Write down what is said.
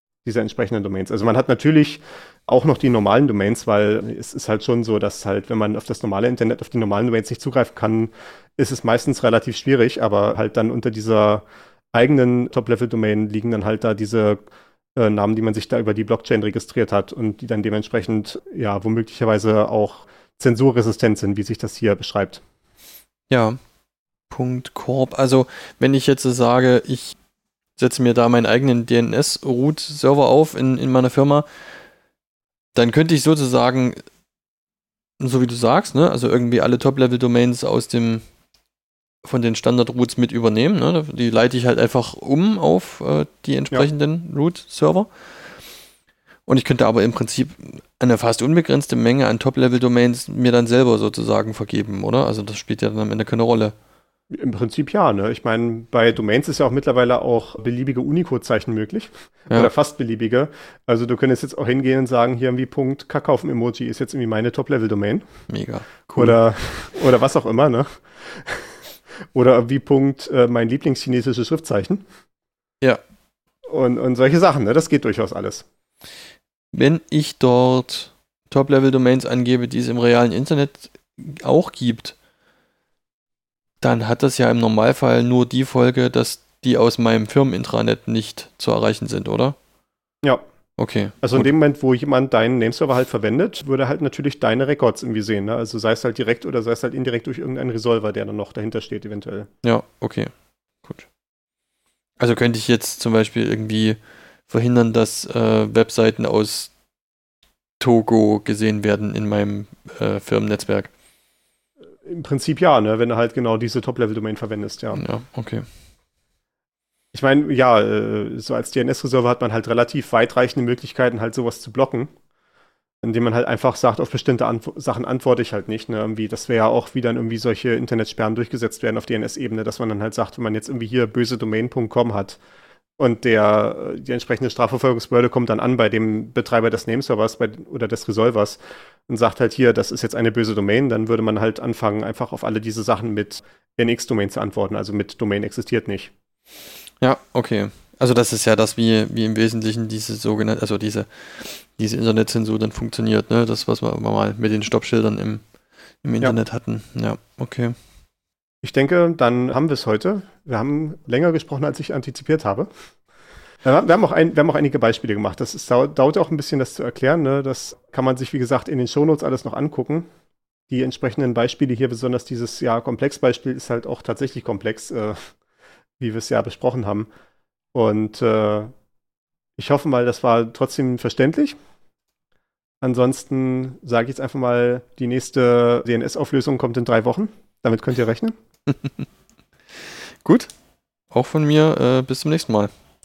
dieser entsprechenden Domains. Also man hat natürlich auch noch die normalen Domains, weil es ist halt schon so, dass halt, wenn man auf das normale Internet, auf die normalen Domains nicht zugreifen kann, ist es meistens relativ schwierig, aber halt dann unter dieser eigenen Top-Level-Domain liegen dann halt da diese äh, Namen, die man sich da über die Blockchain registriert hat und die dann dementsprechend ja womöglicherweise auch zensurresistent sind, wie sich das hier beschreibt. Ja. Punkt Corp. Also, wenn ich jetzt sage, ich setze mir da meinen eigenen DNS-Root-Server auf in, in meiner Firma, dann könnte ich sozusagen, so wie du sagst, ne, also irgendwie alle Top-Level-Domains aus dem von den Standard-Roots mit übernehmen. Ne? Die leite ich halt einfach um auf äh, die entsprechenden ja. Root-Server. Und ich könnte aber im Prinzip eine fast unbegrenzte Menge an Top-Level-Domains mir dann selber sozusagen vergeben, oder? Also das spielt ja dann am Ende keine Rolle. Im Prinzip ja, ne? Ich meine, bei Domains ist ja auch mittlerweile auch beliebige Unicode-Zeichen möglich. Ja. Oder fast beliebige. Also du könntest jetzt auch hingehen und sagen, hier irgendwie Punkt Kakao-Emoji ist jetzt irgendwie meine Top-Level-Domain. Mega. Cool. Oder, oder was auch immer, ne? oder wie Punkt äh, mein Lieblingschinesisches Schriftzeichen. Ja. Und, und solche Sachen, ne? Das geht durchaus alles. Wenn ich dort Top-Level-Domains angebe, die es im realen Internet auch gibt, dann hat das ja im Normalfall nur die Folge, dass die aus meinem Firmenintranet nicht zu erreichen sind, oder? Ja. Okay. Also gut. in dem Moment, wo jemand deinen Nameserver halt verwendet, würde halt natürlich deine Records irgendwie sehen. Ne? Also sei es halt direkt oder sei es halt indirekt durch irgendeinen Resolver, der dann noch dahinter steht, eventuell. Ja, okay. Gut. Also könnte ich jetzt zum Beispiel irgendwie verhindern, dass äh, Webseiten aus Togo gesehen werden in meinem äh, Firmennetzwerk. Im Prinzip ja, ne? wenn du halt genau diese Top-Level-Domain verwendest, ja. Ja, okay. Ich meine, ja, äh, so als DNS-Reserver hat man halt relativ weitreichende Möglichkeiten, halt sowas zu blocken. Indem man halt einfach sagt, auf bestimmte Antw Sachen antworte ich halt nicht. Ne? Irgendwie, das wäre ja auch, wie dann irgendwie solche Internetsperren durchgesetzt werden auf DNS-Ebene, dass man dann halt sagt, wenn man jetzt irgendwie hier böse Domain.com hat und der, die entsprechende Strafverfolgungsbehörde kommt dann an bei dem Betreiber des Nameservers bei, oder des Resolvers und sagt halt hier, das ist jetzt eine böse Domain, dann würde man halt anfangen, einfach auf alle diese Sachen mit NX-Domain zu antworten, also mit Domain existiert nicht. Ja, okay. Also das ist ja das, wie, wie im Wesentlichen diese sogenannte, also diese, diese Internetzensur dann funktioniert, ne? Das, was wir mal mit den Stoppschildern im, im Internet ja. hatten. Ja, okay. Ich denke, dann haben wir es heute. Wir haben länger gesprochen, als ich antizipiert habe. Wir haben auch, ein, wir haben auch einige Beispiele gemacht. Das ist, dauert auch ein bisschen, das zu erklären. Ne? Das kann man sich, wie gesagt, in den Shownotes alles noch angucken. Die entsprechenden Beispiele hier, besonders dieses ja, Komplexbeispiel, ist halt auch tatsächlich komplex, äh, wie wir es ja besprochen haben. Und äh, ich hoffe mal, das war trotzdem verständlich. Ansonsten sage ich jetzt einfach mal, die nächste DNS-Auflösung kommt in drei Wochen. Damit könnt ihr rechnen. Gut. Auch von mir. Äh, bis zum nächsten Mal.